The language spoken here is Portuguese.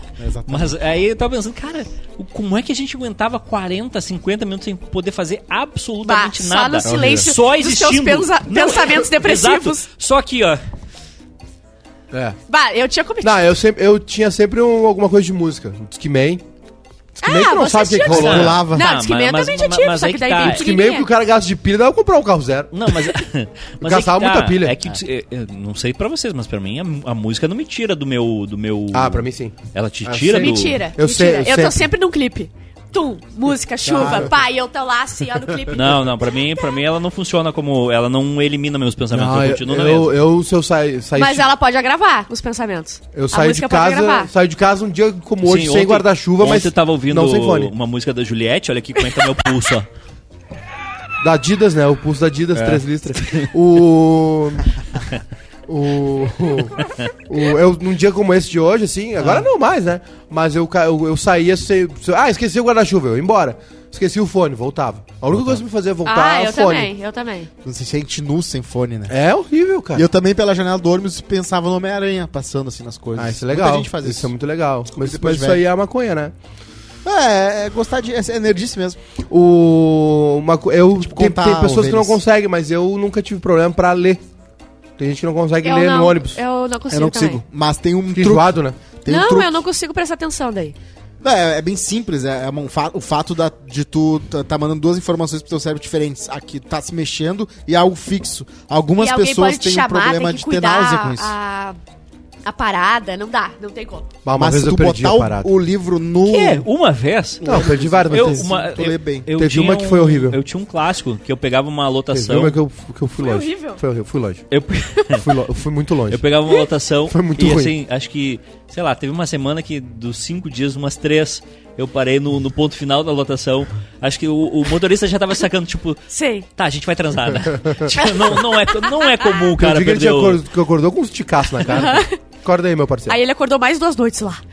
Mas aí eu tava pensando, cara, o- como é que a gente aguentava 40, 50 minutos sem poder fazer Bah, absolutamente só nada? no silêncio Só dos existindo. seus pensa- Não, é, pensamentos depressivos. Exato. Só aqui, ó. é. Bah, eu tinha cometido. Não, eu, sempre, eu tinha sempre um- alguma coisa de música. Um Discman. Discman que não Ah, você sabe o que, tinha que rolou. Não, Rolava. Não, Ah, diz que meia também já mas- tive, mas só aí que daí tá. bem É que- Discman que o cara gasta de pilha, dá pra comprar um carro zero. Não, mas. é mas Gastava é que tá. muita pilha. É que, é, é, não sei pra vocês, mas pra mim a, a música não me tira do meu. Do meu Ah, pra mim sim. Ela te Ah, tira sim. do. Mentira. Eu Eu, sei, mentira. eu eu tô sempre. sempre num clipe. Tum, música, chuva, pai, eu tô lá assim, ó, no clipe. Não, não, pra mim, pra mim ela não funciona como. Ela não elimina meus pensamentos. Não, eu Ah, eu, continuo Ah, então na eu, mesma. eu- se eu sair... sair Mas de- ela pode agravar os pensamentos. Eu A saio de música pode casa, agravar. saio de casa um dia como hoje, Sim, sem ontem- guarda-chuva, mas Ontem eu tava ouvindo não sem fone. uma música da Juliette, olha aqui como é que tá meu pulso, ó. Da Adidas, né? O pulso da Adidas, É. três listras. O... O, o, eu, num dia como esse de hoje, assim, Ah. agora não mais, né? Mas eu, ca- eu, eu saía sem. se- Ah, esqueci o guarda-chuva, eu ia embora. Esqueci o fone, voltava. A única coisa que me fazia voltar Ah, era eu o fone. também, eu também. Não se sente nu sem fone, né? É horrível, cara. E eu também, pela janela do ônibus, pensava no Homem-Aranha, passando assim nas coisas. Ah, isso é Muita legal. gente faz isso. é muito legal. Mas, depois mas de isso aí é a maconha, né? É, é gostar de. É, é nerdice mesmo. O, uma, co- eu, tem, contar tem pessoas que não ovelhas. conseguem, mas eu nunca tive problema pra ler. Tem gente que não consegue Eu ler não, no ônibus. Eu não consigo eu não também. consigo. Mas tem um Fica truque. enjoado, né? Tem um não, truque. eu não consigo prestar atenção daí. Não, é, é bem simples, é, é um fa- o fato da- de tu tá, tá mandando duas informações pro teu cérebro diferentes. Aqui tá se mexendo e é algo fixo. Algumas e alguém pessoas pode te têm um chamar, problema tem que de ter cuidar náusea com isso. A, a parada, não dá, não tem como. Bah, uma Mas vez se eu tu perdi a botar parada. o, o livro no. É, uma vez. Não, eu perdi várias Eu, vezes. uma, tu lê bem. Teve tinha uma que foi horrível. Eu tinha um clássico que eu pegava uma Teve lotação. uma que eu, que eu fui Foi longe. horrível. Foi horrível, fui longe. Eu, Eu fui, lo- eu fui muito longe. eu pegava uma lotação. Foi muito e ruim. assim, acho que, sei lá, teve uma semana que dos cinco dias, umas três, eu parei no, no ponto final da lotação. Acho que o, o motorista já tava sacando, tipo, Sei. tá, a gente vai transar, né? Tipo, não, não, é, não é comum o cara eu que perder ele tinha o- acordado, que acordou com uns ticaços na cara. Acorda aí, meu parceiro. Aí ele acordou mais duas noites lá.